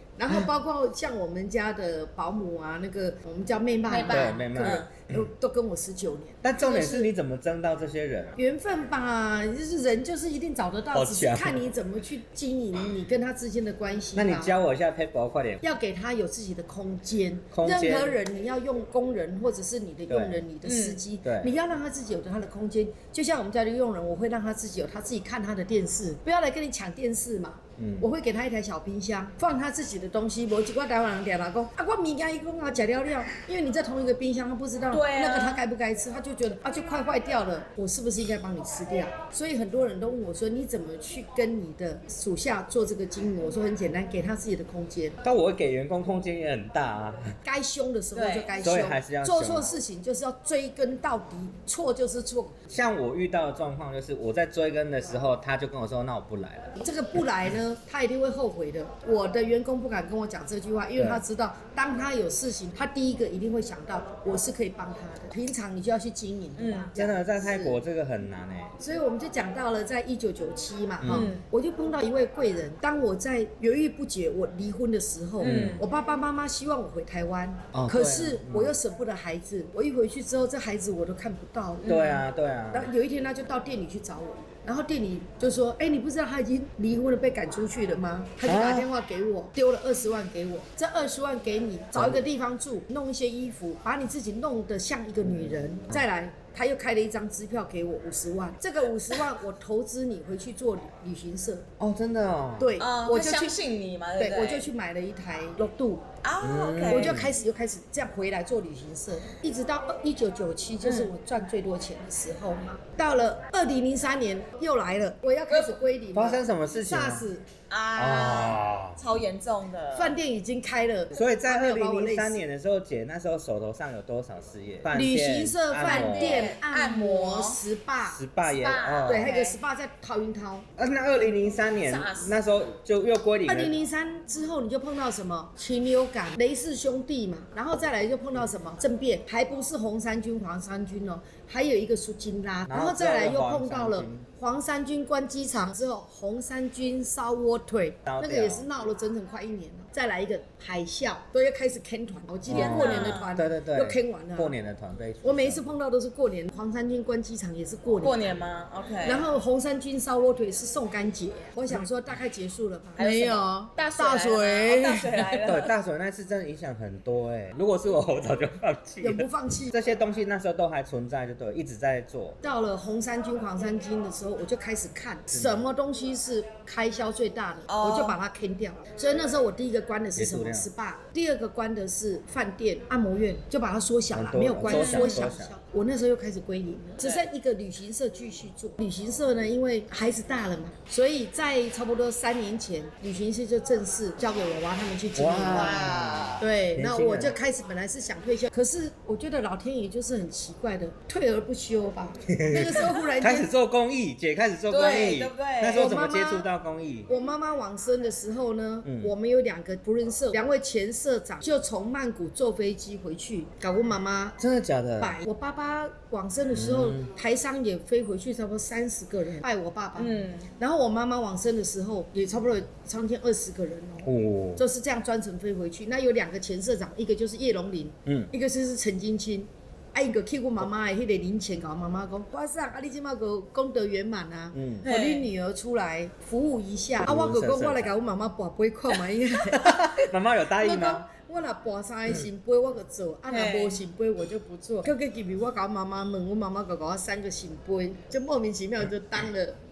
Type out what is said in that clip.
然后包括像我们家的保姆啊，那个我们叫妹妈，妹爸对妹妈嗯都都跟我十九年。但重点是你怎么争到这些人啊？缘分吧，就是人就是一定找得好到，只是强看你怎么去经营你跟他之间的关系吧。那你教我一下 paper，快点。要给他有自己的空间，空间任何人你要用工人或者是你的用人、你的司机，对你要让他自己有他的空间。就像我们家的佣人，我会让他自己有他自己看他的电视，不要来跟你抢电视嘛。嗯我会给他一台小冰箱，放他自己的东西。我几个台湾人点老公啊，我米家一公啊，假料料，因为你在同一个冰箱，他不知道对啊那个他该不该吃，他就觉得啊，就快坏掉了，我是不是应该帮你吃掉？所以很多人都问我说，你怎么去跟你的属下做这个经营？我说很简单，给他自己的空间。但我给员工空间也很大啊。该凶的时候就该对所凶以还是要，凶啊做错事情就是要追根到底，错就是错。像我遇到的状况就是，我在追更的时候，他就跟我说：“那我不来了。这个不来呢，他一定会后悔的。我的员工不敢跟我讲这句话，因为对他知道，当他有事情，他第一个一定会想到我是可以帮他的。平常你就要去经营的嘛”。真的，在泰是国这个很难哎、所以我们就讲到了，在一九九七嘛，哈、嗯我就碰到一位贵人。当我在犹豫不决，我离婚的时候，嗯我爸爸妈妈希望我回台湾，哦可对是啊嗯我又舍不得孩子。我一回去之后，这孩子我都看不到。对啊，对啊。然后有一天他就到店里去找我，然后店里就说：“哎、你不知道他已经离婚了，被赶出去了吗？”他就打啊电话给我，丢了二十万给我，这二十万给你，找一个地方住，弄一些衣服，把你自己弄得像一个女人，再来。他又开了一张支票给我五十万，这个五十万我投资你回去做旅旅行社，哦，真的哦。。对，啊，我我就相去，信你嘛，对不我就去买了一台罗度，啊嗯，OK，我就开始又开始这样回来做旅行社，一直到一九九七，就是嗯我赚最多钱的时候嘛。到了二零零三年又来了，我要开始归零了。发生什么事情啊 SARS 啊，啊。超严重的，饭店已经开了，呃所以在他没二有把零我零累三死。年的时候，姐那时候手头上有多少事业？饭旅店行社、饭店、按按摩摩、SPA， ，SPA 也有。 SPA 哦对，还有个 OK SPA 在陶云涛。啊，那二零零三年 SARS 那时候就又归零了。二零零三之后，你就碰到什么禽流感、雷氏兄弟嘛，然后再来就碰到什么政变，还不是红三军、黄三军哦，还有一个苏金拉，然然后后再来又碰到再来了黄三军黄三军关机场之后，红三军烧窝腿，烧掉那个也是闹了整整快一年了。再来一个海啸，都要开始坑团，我今年哦过年的团，对对对，又坑完了。过，年的团队，我每一次碰到都是过年，黄三军关机场也是过年。过年吗？OK，然后红山军烧火腿是宋干节，我想说大概结束了吧？还有什么大水来了哦大水来对了，大水那次真的影响很多哎、如果是我，我早就放弃永不了。放弃。这些东西那时候都还存在，就对了，一直在做。到了红三军、黄三军的时候，我就开始看嗯什么东西是开销最大的，哦我就把它坑掉了。所以那时候我第一个关的是什么也是？SPA，第二个关的是饭店、按摩院，就把它缩小了很，多没有关缩小缩小缩小。我那时候又开始归零了，只对剩一个旅行社继续做。旅行社呢，因为孩子大了嘛，所以在差不多三年前，旅行社就正式交给我娃他们去经营了。哇，对，年那轻我人啊就开始本来是想退休，可是我觉得老天爷就是很奇怪的，退而不休 吧。那个时候忽然开始间，做公益，姐开始做公益，对对不对那时候怎么我妈妈接触到公益？我妈妈往生的时候呢，嗯我们有两个福仁社，两位前社长就从曼谷坐飞机回去，搞我妈妈。真的假的？拜我爸爸往生的时候，呃嗯台商也飞回去，差不多三十个人拜我爸爸。嗯，然后我妈妈往生的时候，也差不多有将近二十个人哦，哦，就是这样专程飞回去。那有两个前社长，一个就是叶龙林，嗯，一个就是陈金清，啊，伊个去阮妈妈的迄个零钱，甲阮妈妈讲，我说啊，你即马个功德圆满啊，嗯我你女儿出来服务一下，啊，我就讲我来甲阮妈妈跋杯看嘛，因为妈妈有答我应吗讲？我若跋三个新杯，我就做；啊，若嘿无新杯，我就不做。到个入面，我甲阮妈妈问，阮妈妈就甲我三个新杯，就莫名其妙就当了。